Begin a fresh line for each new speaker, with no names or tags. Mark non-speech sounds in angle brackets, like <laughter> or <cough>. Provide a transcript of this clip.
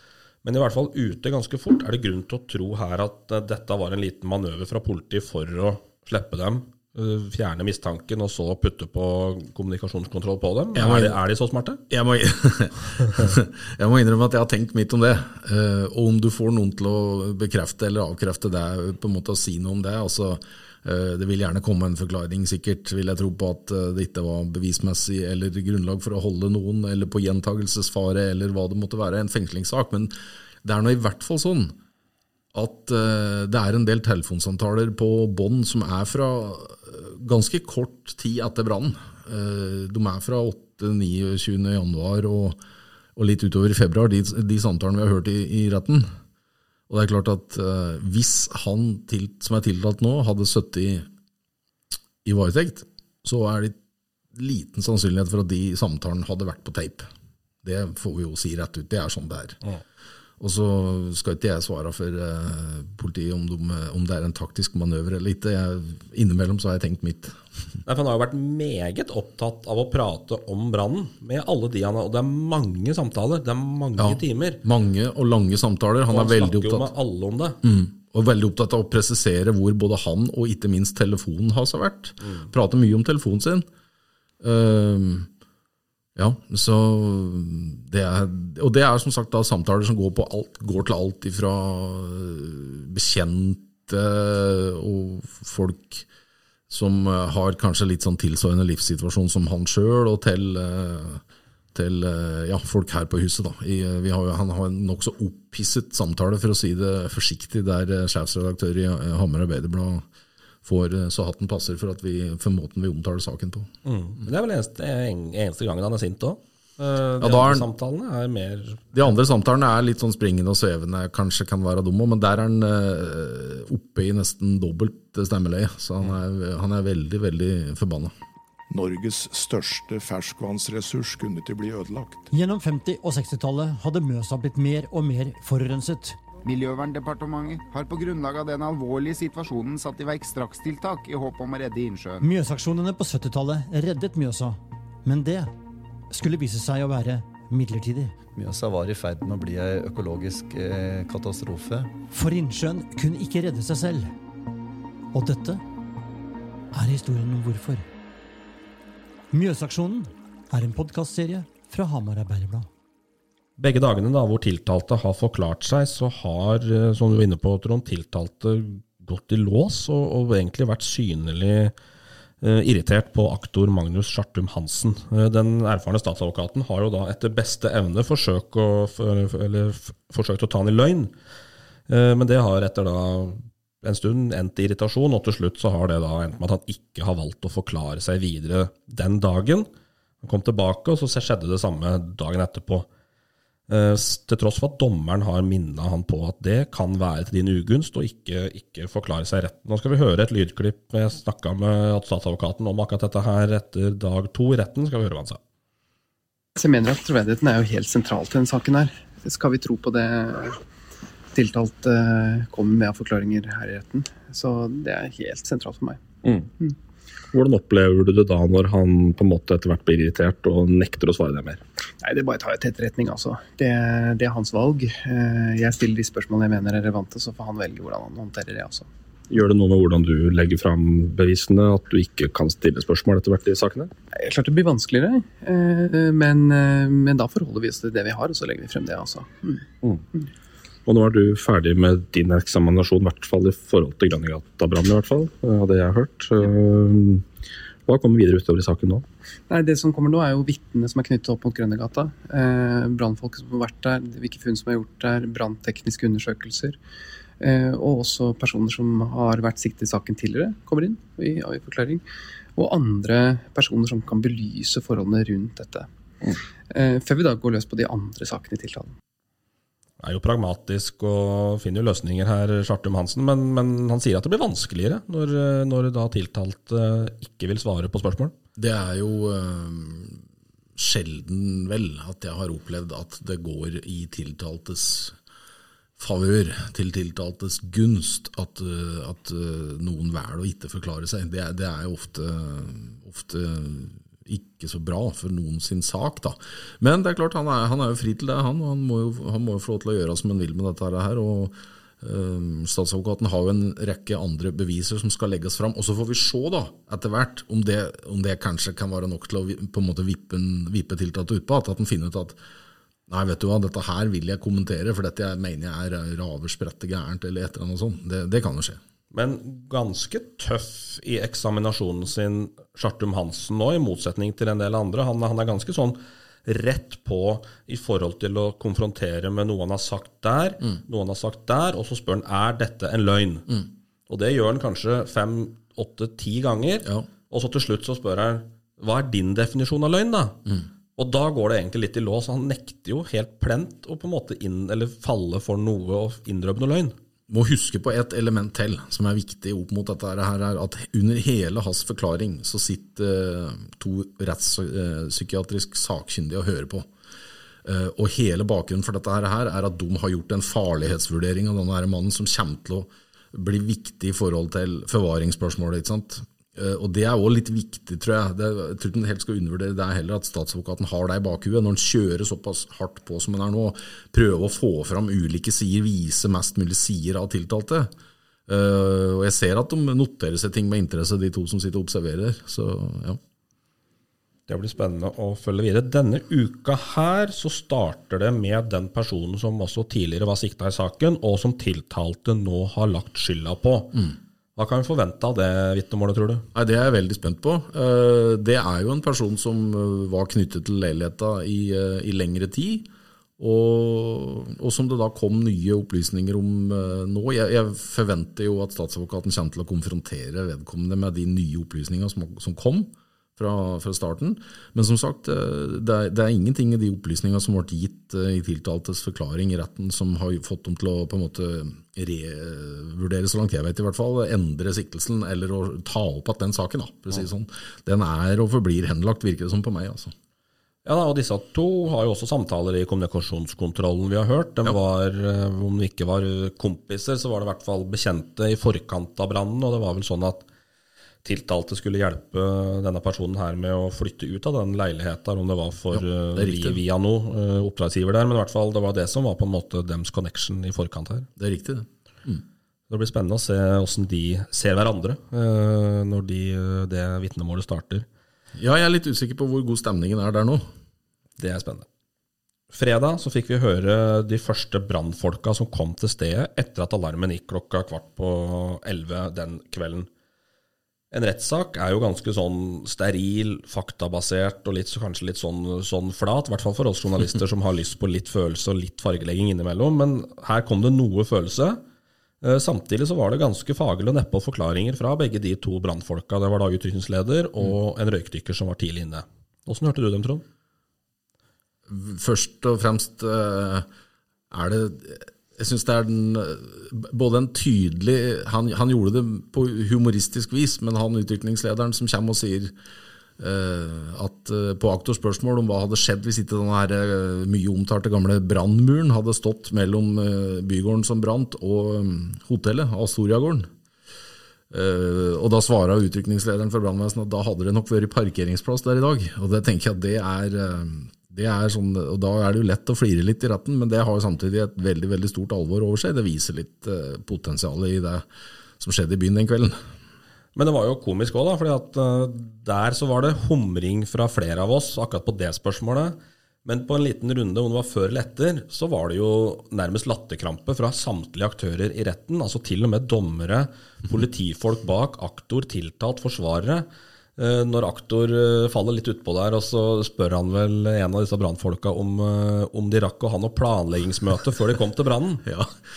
Men i hvert fall ute ganske fort. Er det grunn til å tro her at dette var en liten manøver fra politiet for å slippe dem Eh, fjerne mistanken og så putte på kommunikasjonskontroll på dem? Må, er, de, er, de, så smarte?
Jeg må, <laughs> jeg må, innrømme at jeg har tenkt mitt om det. Eh, og om du får noen til å bekrefte eller avkrefte det, på en måte å si noe om det altså, eh, Det vil gjerne komme en forklaring, sikkert, vil jeg tro på at det ikke var bevismessig eller grunnlag for å holde noen, eller på gjentagelsesfare, eller hva det måtte være, en fengslingssak. Men det er nå i hvert fall sånn at det er en del telefonsamtaler på bånd som er fra ganske kort tid etter brannen. Eh, de er fra 8.-29. januar og, og, litt utover i februar, de, de samtalene vi har hørt i, i, retten. Og det er klart at uh, hvis han til, som er tiltalt nå, hadde sittet i varetekt, så er det liten sannsynlighet for at de samtalene hadde vært på tape. Det får vi jo si rett ut. Det er sånn det er. Ja. Og så skal ikke jeg svare for uh, politiet om, de, om, det er en taktisk manøver eller ikke. Jeg, innimellom så har jeg tenkt mitt.
Nei, for Han har jo vært meget opptatt av å prate om brannen med alle de han har Og det er mange samtaler, det er mange ja, timer.
Mange og lange samtaler. Han, og han er veldig opptatt.
jo med alle om det.
Mm, og veldig opptatt av å presisere hvor både han og ikke minst telefonen har seg vært. Mm. Prater mye om telefonen sin. Uh, ja, så det er, Og det er som sagt da samtaler som går, alt, går til alt ifra øh, bekjente og folk som øh, har kanskje litt sånn tilsvarende livssituasjon som han sjøl, og til, øh, til ja, folk her på huset. Da. I, har, han har en nokså opphisset samtale, for å si det forsiktig, der sjefsredaktør i Hamar Arbeiderblad får så hatten passer for, vi, for måten vi omtaler saken på.
Mm. Det er vel eneste, eneste gangen han er sint òg? De ja, andre er, samtalene er mer
De andre samtalene er litt sånn springende og svevende, kanskje kan være dumme, men der er han uh, oppe i nesten dobbelt stemmeleie. Så han er, han er veldig, veldig forbanna.
Norges største ferskvannsressurs kunne ikke bli ødelagt.
Gjennom 50- og 60-tallet hadde Mjøsa blitt mer og mer forurenset.
Miljøverndepartementet har på grunnlag av den alvorlige situasjonen satt i verk strakstiltak i håp om å redde innsjøen.
Mjøsaksjonene på 70-tallet reddet Mjøsa, men det skulle vise seg å være midlertidig.
Mjøsa var i ferd med å bli ei økologisk eh, katastrofe.
For innsjøen kunne ikke redde seg selv. Og dette er historien om hvorfor. Mjøsaksjonen er en podkastserie fra Hamar Arbeiderblad.
Begge dagene da, hvor tiltalte har forklart seg, så har eh, som du var inne på, Trond, tiltalte gått i lås og, og egentlig vært synlig eh, irritert på aktor Magnus Schartum Hansen. Uh, den erfarne statsadvokaten har jo da etter beste evne forsøkt å, eller, forsøkt å ta han i løgn, eh, men det har etter da en stund endt i irritasjon, og til slutt så har det da endt med at han ikke har valgt å forklare seg videre den dagen. Han kom tilbake, og så skjedde det samme dagen etterpå. Eh, til tross for at dommeren har minna han på at det kan være til din ugunst å ikke, ikke, forklare seg retten. Nå skal vi høre et lydklipp. Jeg snakka med statsadvokaten om akkurat dette her etter dag to i retten. Skal vi høre hva han sa.
Jeg mener at troverdigheten er jo helt sentral til denne saken her. Skal vi tro på det tiltalt uh, kommer med av forklaringer her i retten. Så det er helt sentralt for meg. Mm.
Mm. Hvordan opplever du det da, når han på en måte etter hvert blir irritert og nekter å svare deg mer?
Nei, Det bare tar jeg til etterretning, altså. Det, det, er hans valg. Uh, jeg stiller de spørsmålene jeg mener er relevante, så får han velge hvordan han håndterer det. altså.
Gjør det noe med hvordan du legger fram bevisene, at du ikke kan stille spørsmål etter hvert i sakene?
Er klart det blir vanskeligere, uh, men, men, da forholder vi oss til det vi har, og så legger vi frem det. altså. Mm. Mm.
Og nå er du ferdig med din eksaminasjon, i hvert fall i forhold til Grannegata-brannen, i hvert fall, av det jeg har hørt. Eh, hva kommer videre utover i saken nå?
Nei, det som kommer nå er jo vitnene som er knyttet opp mot Grønnegata. Eh, Brannfolk som har vært der, hvilke funn som er gjort der, branntekniske undersøkelser. Eh, og også personer som har vært siktet i saken tidligere, kommer inn i, i forklaring. Og andre personer som kan belyse forholdene rundt dette. Mm. Eh, før vi da går løs på de andre sakene i tiltalen
er jo pragmatisk og finner jo løsninger her, Chartum Hansen. Men, men, han sier at det blir vanskeligere når, når da tiltalte ikke vil svare på spørsmål.
Det er jo øh, sjelden, vel, at jeg har opplevd at det går i tiltaltes favør, til tiltaltes gunst, at, at noen velger å ikke forklare seg. Det, det er jo ofte, ofte ikke så bra for noen sin sak. da. Men det er klart, han er, han er jo fri til det, han. og Han må, jo, han må jo få lov til å gjøre som han vil med dette her. og um, Statsadvokaten har jo en rekke andre beviser som skal legges fram. Og så får vi se da, etter hvert om det, om det kanskje kan være nok til å på en måte vippe, vippe tiltalte ut på. At, han finner ut at Nei, vet du hva, dette her vil jeg kommentere, for dette jeg mener jeg er raversprette gærent, eller et eller annet sånt. Det, det kan jo skje.
Men ganske tøff i eksaminasjonen sin, Chartum Hansen nå, i motsetning til en del andre. Han, han, er ganske sånn rett på i forhold til å konfrontere med noe han har sagt der, mm. noe han har sagt der, og så spør han er dette en løgn. Mm. Og det gjør han kanskje fem, åtte, ti ganger. Ja. Og så til slutt så spør han hva er din definisjon av løgn, da? Mm. Og da går det egentlig litt i lås. Han nekter jo helt plent å på en måte inn, eller falle for noe og innrømme noe løgn
må huske på et element til som er viktig opp mot dette. her, er at Under hele hans forklaring så sitter uh, to rettspsykiatrisk sakkyndige og hører på. Uh, og Hele bakgrunnen for dette her er at de har gjort en farlighetsvurdering av denne mannen som kommer til å bli viktig i forhold til forvaringsspørsmålet. ikke sant? Eh, og Det er òg litt viktig, tror jeg. Det, jeg tror ikke en helt skal undervurdere det heller, at statsadvokaten har det i bakhuet når han kjører såpass hardt på som han er nå. Prøver å få fram ulike sider, vise mest mulig sider av tiltalte. Uh, og Jeg ser at de noterer seg ting med interesse, de to som sitter og observerer. Så ja.
Det blir spennende å følge videre. Denne uka her så starter det med den personen som også tidligere var sikta i saken, og som tiltalte nå har lagt skylda på. Mm. Hva kan vi forvente av det vitnemålet, tror du?
Nei, Det er jeg veldig spent på. Eh, Det er jo en person som eh, var knyttet til leiligheta i, eh, i lengre tid. Og, og som det da kom nye opplysninger om nå. Jeg, jeg forventer jo at statsadvokaten kommer til å konfrontere vedkommende med de nye opplysningene som, som kom fra, fra starten. Men som sagt, eh, det er, det er ingenting i de opplysningene som ble gitt eh, i tiltaltes forklaring i retten som har fått dem til å på en måte revurdere, så langt jeg vet i hvert fall, endre siktelsen eller å ta opp igjen den saken. da, å si sånn. Den er og forblir henlagt, virker det som på meg. altså.
Ja, da, og Disse to har jo også samtaler i kommunikasjonskontrollen vi har hørt. De var, eh, Om de ikke var kompiser, så var det i hvert fall bekjente i forkant av brannen. Og det var vel sånn at tiltalte skulle hjelpe denne personen her med å flytte ut av den leiligheten, om det var for
Ja, det er
via noe eh, oppdragsgiver der. Men i hvert fall det var det som var på en måte dems connection i forkant her.
Det er riktig, det.
Det blir spennende å se hvordan de ser hverandre eh, når de, det vitnemålet starter.
Ja, jeg er litt usikker på hvor god stemningen er der nå.
Det er spennende. Fredag så fikk vi høre de første brannfolka som kom til stedet etter at alarmen gikk klokka kvart på elleve den kvelden. En rettssak er jo ganske sånn steril, faktabasert og litt, så kanskje litt sånn, sånn flat. I hvert fall for oss journalister som har lyst på litt følelse og litt fargelegging innimellom. Men her kom det noe følelse. Eh, Samtidig så var det ganske faglig og neppe forklaringer fra begge de to brannfolka. Det var da utrykningsleder og en røykdykker som var tidlig inne. Åssen hørte du dem, Trond?
Først og fremst eh, er det Jeg syns det er den, eh, både en tydelig han, han gjorde det på humoristisk vis, men han utviklingslederen som kommer og sier uh, at uh, på aktors spørsmål om hva hadde skjedd hvis ikke den her eh, mye omtalte gamle brannmuren hadde stått mellom bygården som brant og um, hotellet, Astoriagården. Og da svarer utrykningslederen for brannvesenet at da hadde det nok vært parkeringsplass der i dag. Og det tenker jeg at det er sånn, og Da er det jo lett å flire litt i retten, men det har jo samtidig et veldig veldig stort alvor over seg. Det viser litt uh, potensialet i det som skjedde i byen den kvelden.
Men det var jo komisk òg, for eh, der så var det humring fra flere av oss akkurat på det spørsmålet. Men på en liten runde, om det var før eller etter, så var det jo nærmest latterkrampe fra samtlige aktører i retten. Altså til og med dommere, politifolk bak, aktor, tiltalt, forsvarere. Eh, Når aktor eh, faller litt utpå der, og så spør han vel en av disse brannfolka om, eh, om de rakk å ha noe planleggingsmøte før de kom til brannen. <laughs>
Ja,